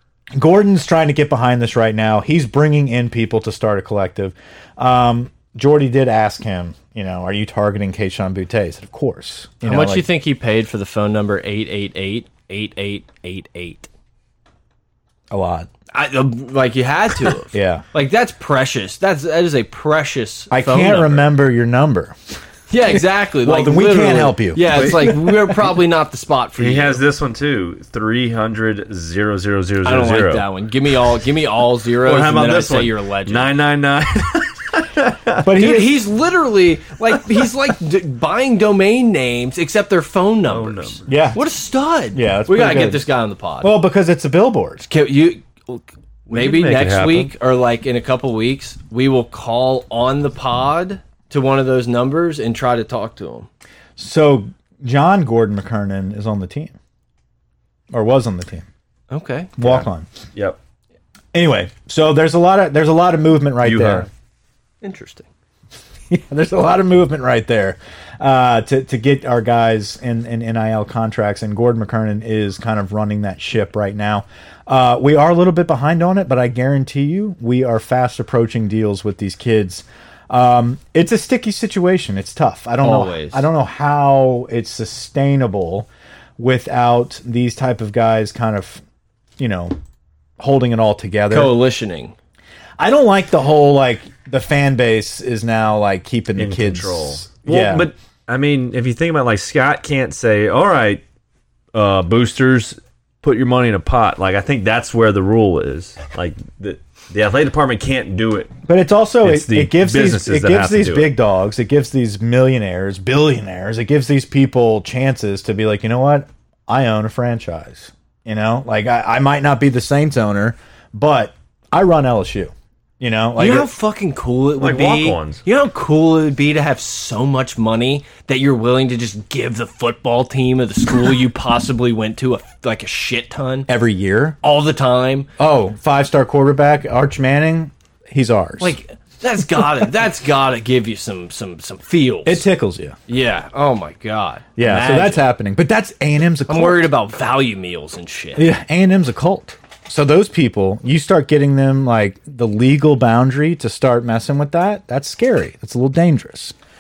Gordon's trying to get behind this right now. He's bringing in people to start a collective. Um, Jordy did ask him, you know, are you targeting Keishan Butte? He said, of course. How know, much like- you think he paid for the phone number 888-8888? A lot. I, uh, like you had to. have. Yeah. Like that's precious. That's that is a precious. I phone can't number. remember your number. Yeah, exactly. Well, like then we can't literally. help you. Yeah, it's like we're probably not the spot for He you. has this one too. Three hundred zero zero zero I zero don't zero. like that one. Give me all. Give me all zeros. Or how about and then this I say one? you're a legend. Nine nine nine. But he, Dude, he's literally like he's like d buying domain names except their phone numbers. numbers. Yeah. what a stud! Yeah, that's we gotta pretty get good. this guy on the pod. well, because it's a billboard. Can you maybe make it next happen. week or like in a couple weeks we will call on the pod to one of those numbers and try to talk to him. So John Gordon McKernan is on the team, or was on the team. Okay, Walk on. Yep. Anyway, so there's a lot of there's a lot of movement right You there. heard. interesting. There's a lot of movement right there uh, to to get our guys in, in NIL contracts, and Gordon McKernan is kind of running that ship right now. Uh, we are a little bit behind on it, but I guarantee you, we are fast approaching deals with these kids. Um, it's a sticky situation. It's tough. I don't Always. know. I don't know how it's sustainable without these type of guys kind of, you know, holding it all together. Coalitioning. I don't like the whole like the fan base is now like keeping the in kids control. Well, Yeah, but I mean, if you think about it, like Scott can't say, "All right, uh, boosters, put your money in a pot." Like I think that's where the rule is. Like the the athletic department can't do it. but it's also It's it, the it gives these businesses it that gives have to these do big dogs, it gives these millionaires, billionaires, it gives these people chances to be like, you know what, I own a franchise. You know, like I, I might not be the Saints owner, but I run LSU. You know, like You know it- how fucking cool it would Like be. walk-ons. You know how cool it would be to have so much money that you're willing to just give the football team of the school you possibly went to a, like a shit ton every year. all the time. Oh, five star quarterback Arch Manning, he's ours. Like that's got to that's got to give you some some some feels. it tickles you. yeah. Oh my god. Yeah, Imagine. so that's happening. But that's A and M's a I'm cult. worried about value meals and shit. Yeah, A and M's a cult. So those people, you start getting them like the legal boundary to start messing with that. That's scary. It's a little dangerous.